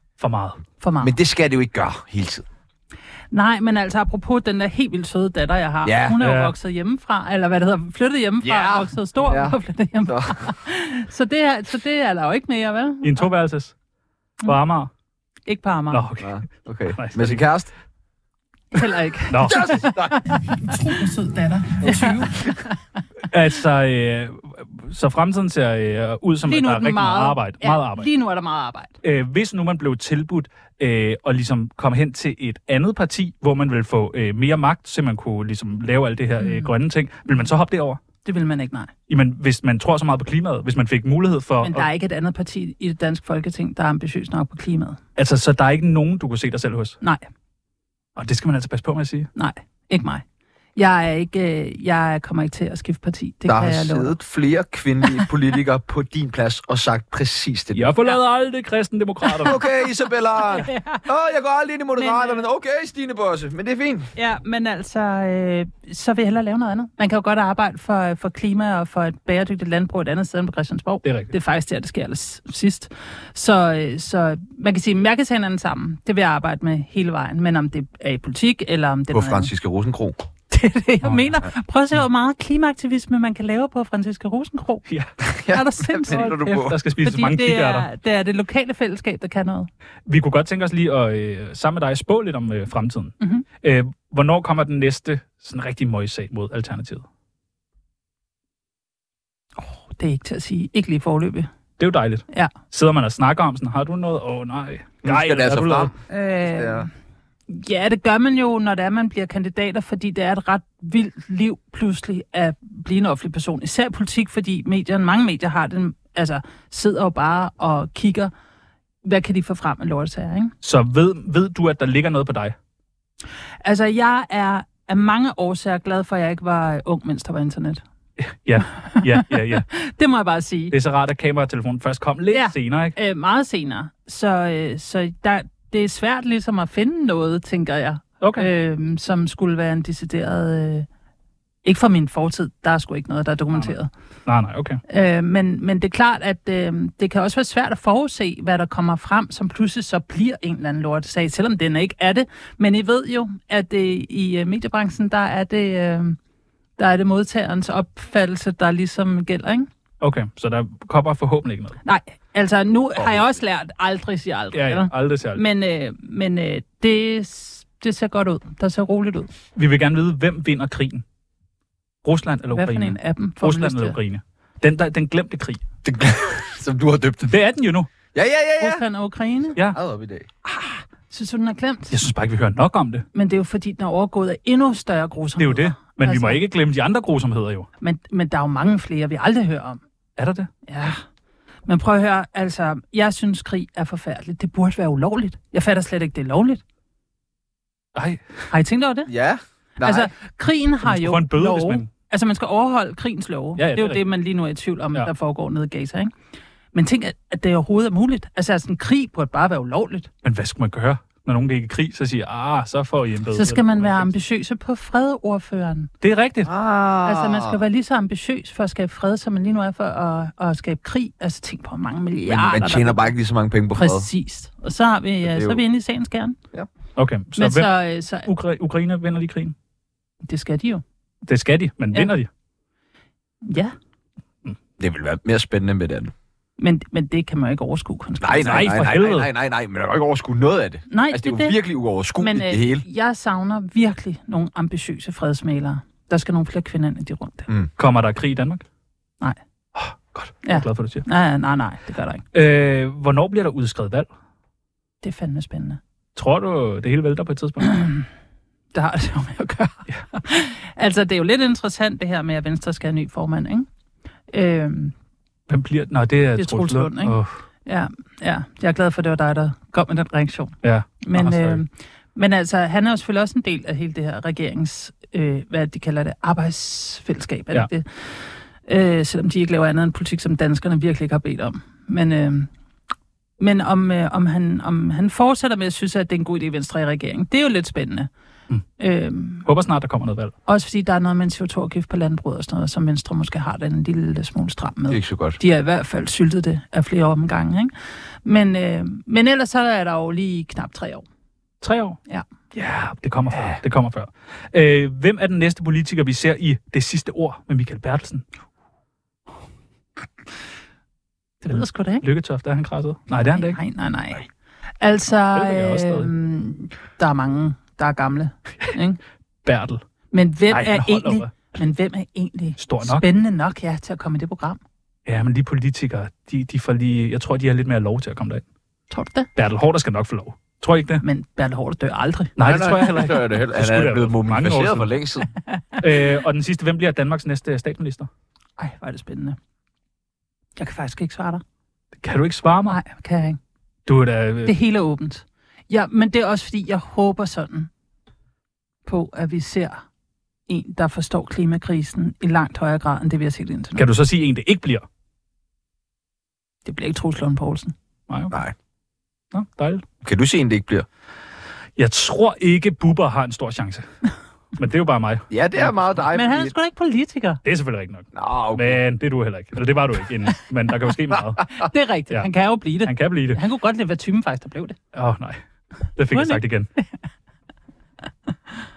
For meget. for meget. Men det skal det jo ikke gøre hele tiden. Nej, men altså apropos den der helt vildt søde datter, jeg har. Ja. hun er jo Ja. vokset hjemmefra, eller hvad det hedder, flyttet hjemmefra, Ja. yeah. vokset stor Ja. yeah. og flyttet hjemmefra. Så. Så det, er, så det er der jo ikke mere, vel? I en toværelses? Mm. På Amager? Ikke på Amager. Nå, No. okay. Nå, okay. Nej, slet Med sin ikke. kæreste? Heller ikke. Nå. Utrolig sød datter. Altså, øh, så fremtiden ser øh, ud som, Lige at nu der er er den rigtig meget, meget, arbejde. meget arbejde. Lige nu er der meget arbejde. Øh, hvis nu man blev tilbudt øh, at ligesom komme hen til et andet parti, hvor man ville få øh, mere magt, så man kunne ligesom lave alle det her Mm. øh, grønne ting, vil man så hoppe derover? Det vil man ikke, nej. Jamen, hvis man tror så meget på klimaet, hvis man fik mulighed for... Men der er ikke et andet parti i det danske folketing, der er ambitiøst nok på klimaet. Altså, så der er ikke nogen, du kunne se dig selv hos. Nej, Og det skal man altså passe på med at sige. nej. Ikke mig. Jeg, er ikke, øh, jeg kommer ikke til at skifte parti. Det Der kan har jeg love. dig. siddet flere kvindelige politikere på din plads og sagt præcis det. Jeg forlader ja. aldrig kristendemokrater. Okay, Isabella. Åh, oh, jeg går aldrig ind i Moderaterne. Moderaterne. Okay, Stine Bosse. Men det er fint. Ja, men altså, øh, så vil jeg hellere lave noget andet. Man kan jo godt arbejde for, for klima og for et bæredygtigt landbrug et andet sted end på Christiansborg. Det er rigtigt. Det er faktisk der, det sker aller sidst. Så, øh, så man kan sige, at mærke til hinanden sammen, det vil jeg arbejde med hele vejen. Men om det er i politik, eller om det er På noget andet. Franciske Rosenkro. Det er det, jeg mener. Prøv at se, hvor meget klimaaktivisme man kan lave på Francisca Rosenkro. Ja. Er der sindssygt? tænker du på? Der skal spises mange det kikærter. er, det er det lokale fællesskab, der kan noget. Vi kunne godt tænke os lige at øh, sammen med dig spå lidt om øh, fremtiden. Mhm. Mm-hmm. Øh, hvornår kommer den næste sådan rigtig møgssag mod Alternativet? Det er ikke til at sige. Ikke lige forløbig. Det er jo dejligt. Ja. Sidder man og snakker om sådan, har du noget? Åh oh, nej. Nej, skal det har altså du frem. noget? Øh, Ja, det gør man jo, når det er, man bliver kandidater, fordi det er et ret vildt liv pludselig at blive en offentlig person. Især i politik, fordi medierne, mange medier har den, altså sidder jo bare og kigger, hvad kan de få frem af lortesager, ikke? Så ved, ved du, at der ligger noget på dig? Altså, jeg er af mange årsager glad for, at jeg ikke var øh, ung, mens der var internet. Ja, ja, ja, ja. Det må jeg bare sige. Det er så rart, at kamera og telefon først kom lidt ja. Ja. senere, ikke? Øh, meget senere. Så, øh, så der, det er svært ligesom at finde noget, tænker jeg, Okay. øh, som skulle være en decideret... Øh, ikke fra min fortid, der er sgu ikke noget, der er dokumenteret. Nej, nej, okay. Øh, men, men det er klart, at øh, det kan også være svært at forudse, hvad der kommer frem, som pludselig så bliver en eller anden lortesag, selvom den ikke er det. Men I ved jo, at øh, i øh, mediebranchen, der er det... Øh, der er det modtagerens opfattelse, der ligesom gælder, ikke? Okay, så der kommer forhåbentlig ikke noget. Nej, altså nu har jeg også lært aldrig sige aldrig. Ja, eller? ja, aldrig særligt. Men, øh, men øh, det, det ser godt ud. Der ser roligt ud. Vi vil gerne vide, hvem vinder krigen? Rusland eller Hvad Ukraine? for en af dem? får man Rusland lyst til? eller Ukraine? Den, der, den glemte krig. Som du har døbt den. Det er den jo nu. Ja, ja, ja, ja. Rusland og Ukraine? Meget op i dag. Synes du, den er glemt? Jeg synes bare ikke, vi hører nok om det. Men det er jo fordi, den er overgået af endnu større Det er jo grusomheder. det. Men altså... vi må Altså- ikke glemme de andre grusomheder jo. Men, men der er jo mange flere, vi aldrig hører om. Er der det? Ja. Men prøv at høre, altså, jeg synes, krig er forfærdeligt. Det burde være ulovligt. Jeg fatter slet ikke, det er lovligt. Nej. Har I tænkt over det? Ja. Nej. Altså, krigen har skal jo få en bøde, love. hvis man- Altså, man skal overholde krigens love. Ja, ja, det er det jo er det, rigtigt. man lige nu er i tvivl om, Ja. ja. der foregår nede i Gaza, ikke? Men tænk, at- at det overhovedet er muligt. Altså, altså en krig burde bare være ulovligt. Men hvad skulle man gøre, når nogen gik i krig, så siger, ah, så får I en bøde. Så skal man være ambitiøs. ambitiøs på fredordføreren. Det er rigtigt. ah. Altså, man skal være lige så ambitiøs for at skabe fred, som man lige nu er for at, at skabe krig. Altså, tænk på hvor mange Men milliarder. man tjener bare ikke lige så mange penge på der... fred. Præcis. Og så, har vi, er ja, så jo- Uh. er vi inde i sagens gerne. Okay, Så så, Men hvem, så... så, øh, så, Ukra- Ukraine vinder de krigen? det skal de jo. Det skal de, men Ja. ja. vinder de? Ja, Det ville være mere spændende med det andet. men, men det kan man jo ikke overskue konsekvenser. Nej, nej, Nej, nej, nej, for nej, helvede. nej, nej, nej, men der er jo ikke overskue noget af det. Nej, altså, det det er er jo det. virkelig uoverskueligt, Men det hele. øh, jeg savner virkelig nogle ambitiøse fredsmalere. Der skal nogle flere kvinder ind i de rundt der. Kommer der krig i Danmark? Nej. Oh, godt. Ja. Jeg er glad for, at du siger. Nej, nej, nej, det gør der ikke. Øh, hvornår bliver der udskrevet valg? Det er fandme spændende. Tror du, det hele vælter på et tidspunkt? Det har det jo med at gøre. Ja. altså, det er jo lidt interessant det her med, at Venstre skal have en ny formand, ikke? Øhm, Hvem bliver... Nej, det er, Det er Troels Lund, ikke? Åh, Ja, ja. Jeg er glad for, at det var dig, der kom med den reaktion. ja. Men, Ah, sorry. øh, men altså, han er jo selvfølgelig også en del af hele det her regerings, øh, hvad de kalder det, arbejdsfællesskab, er det ja. det? Øh, selvom de ikke laver andet end politik, som danskerne virkelig ikke har bedt om. Men, øh, men om, øh, om, han, om han fortsætter med at synes, at det er en god idé, Venstre er i regeringen, det er jo lidt spændende. Mm. Mm. Øh, Håber snart, der kommer noget valg. også fordi der er noget med en CO2-afgift på landbruget og sådan noget, som Venstre måske har den en lille smule stram med. Det er ikke så godt. De har i hvert fald syltet det af flere omgange. Ikke? Men, øh, men ellers så er der jo lige knap tre år. Tre år? Ja. Ja, det kommer før. Det kommer før. Øh, hvem er den næste politiker, vi ser i Det sidste ord med Michael Bertelsen? Det ved jeg sgu da ikke. Lykketoft, er han krasset? Nej, det er han da ikke. Nej, nej, nej. Altså, Det ved jeg også stadig. øhm, der er mange, der er gamle. Ikke? Bertel. Men hvem Nej, er han holder egentlig, op. men hvem er egentlig Stor nok. spændende nok ja, til at komme i det program? Ja, men de politikere, de, de får lige... Jeg tror, de har lidt mere lov til at komme derind. Tror du det? Bertel Hårder skal nok få lov. Tror I ikke det? Men Bertel Hård dør aldrig. Nej, det tror jeg heller Det ikke. tror jeg da heller. Det skulle Han er da blevet være for mange år mumificeret siden. for længe siden. Øh, og den sidste, hvem bliver Danmarks næste statsminister? Ej, hvor er det spændende. Jeg kan faktisk ikke svare dig. Kan du ikke svare mig? Nej, kan jeg ikke. Du er da... Øh, Det hele er åbent. Ja, men det er også fordi, jeg håber sådan på, at vi ser en, der forstår klimakrisen i langt højere grad, end det vi har set indtil nu. kan du så sige en, det ikke bliver? Det bliver ikke Troels Lund Poulsen. Nej. okay. Nej. Nå, dejligt. Kan du se, en det ikke bliver? Jeg tror ikke, Bubber har en stor chance. Men det er jo bare mig. Ja, det er meget dig. Men han er fordi- sgu da ikke politiker. Det er selvfølgelig rigtigt nok. Nå, okay. Men det er du heller ikke. Eller det var du ikke inden. Men der kan jo ske meget. Ah. Det er rigtigt. Ja. Ja. Han kan jo blive det. Han kan blive det. Han kunne godt lide at være typen faktisk, der blev det. Åh, oh, nej. Det fik jeg sagt igen.